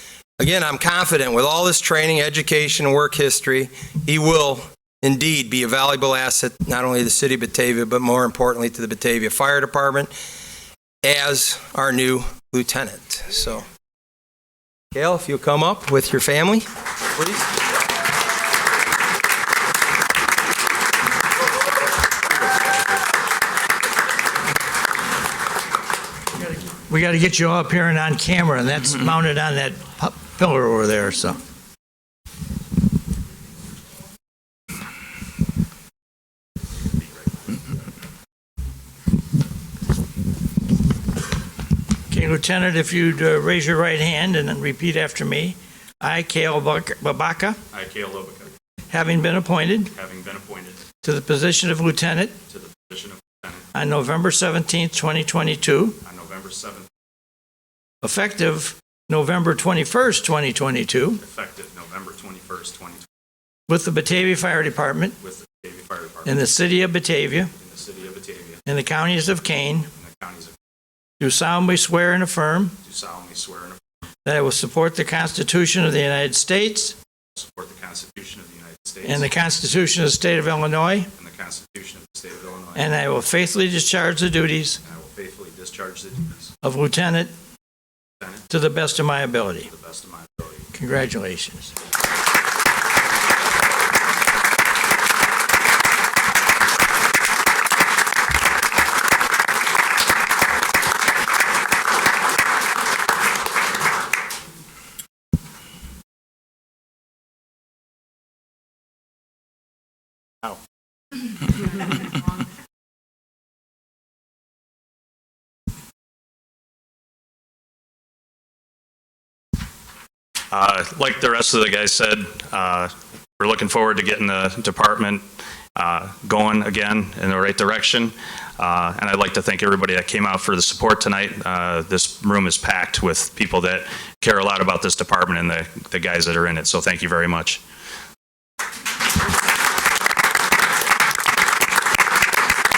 Again, I'm confident with all this training, education, and work history, he will indeed be a valuable asset, not only to the city of Batavia, but more importantly to the Batavia Fire Department as our new lieutenant. So, Gail, if you'll come up with your family, please. We got to get you all up here and on camera, and that's mounted on that pu- pillar over there, so. Okay, Lieutenant, if you'd uh, raise your right hand and then repeat after me. I, Cale Buck- Babaka, I, Cale Lobica, having been appointed having been appointed to the position of lieutenant to the position of lieutenant on November 17, 2022, on November 7th, effective November 21st, 2022, effective November 21st, 2020, with the Batavia Fire Department with the Batavia Fire Department in the City of Batavia in the city of Batavia and the counties of Kane, and the counties of, do solemnly swear and affirm do solemnly swear and affirm that I will support the Constitution of the United States to support the Constitution of the United States and the Constitution of the State of Illinois, and the Constitution of the State of Illinois, and I will faithfully discharge the duties and I will faithfully discharge the duties of lieutenant of lieutenant to the best of my ability. to the best of my ability. Congratulations. Uh, Like the rest of the guys said, uh, we're looking forward to getting the department uh, going again in the right direction. Uh, And I'd like to thank everybody that came out for the support tonight. Uh, This room is packed with people that care a lot about this department and the the guys that are in it, so thank you very much.